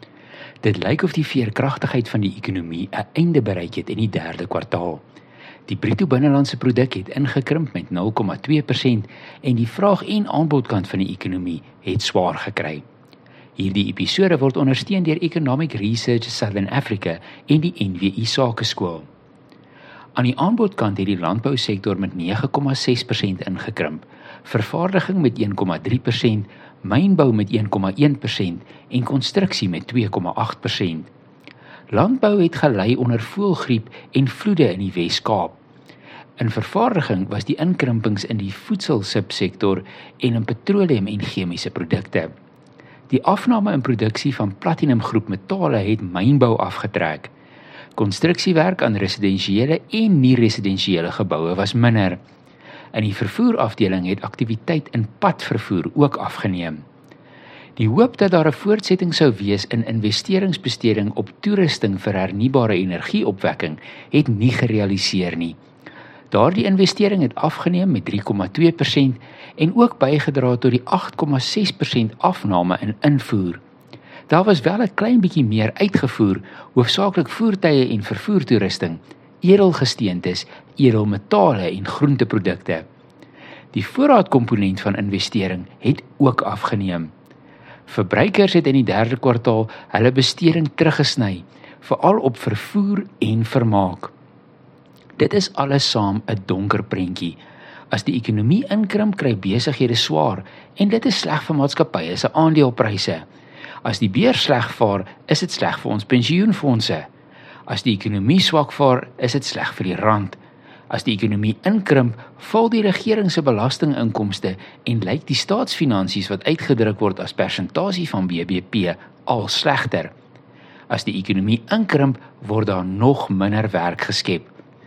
Dit lyk of die veerkragtigheid van die ekonomie 'n einde bereik het in die 3de kwartaal. Die bruto binnelandse produk het ingekrimp met 0,2% en die vraag en aanbodkant van die ekonomie het swaar gekry. Hierdie episode word ondersteun deur Economic Research Southern Africa en die NWI Sakeskool. Aan die aanbodkant het die landbousektor met 9,6% ingekrimp vervaardiging met 1,3%, mynbou met 1,1% en konstruksie met 2,8%. Landbou het gelei onder voëlgriep en vloede in die Wes-Kaap. In vervaardiging was die inkrimpings in die voedselsubsektor en in petroleum en chemiese produkte. Die afname in produksie van platinumgroep metale het mynbou afgetrek. Konstruksiewerk aan residensiële en nie-residensiële geboue was minder. In die vervoerafdeling het aktiwiteit in padvervoer ook afgeneem. Die hoop dat daar 'n voortsetting sou wees in investeringsbesteding op toerusting vir hernubare energieopwekking het nie gerealiseer nie. Daardie investering het afgeneem met 3,2% en ook bygedra tot die 8,6% afname in invoer. Daar was wel 'n klein bietjie meer uitgevoer, hoofsaaklik voertuie en vervoertoerusting, edelgesteentes, edelmetale en groenteprodukte. Die voorraadkomponent van investering het ook afgeneem. Verbruikers het in die 3de kwartaal hulle besteding teruggesny, veral op vervoer en vermaak. Dit is alles saam 'n donker prentjie. As die ekonomie inkrimp, kry besighede swaar en dit is sleg vir maatskappye se aandelepryse. As die beurs sleg vaar, is dit sleg vir ons pensioenfonde. As die ekonomie swak vaar, is dit sleg vir die rand. As die ekonomie inkrimp, val die regering se belastinginkomste en lyk die staatsfinansies wat uitgedruk word as persentasie van BBP al slegter. As die ekonomie inkrimp, word daar nog minder werk geskep.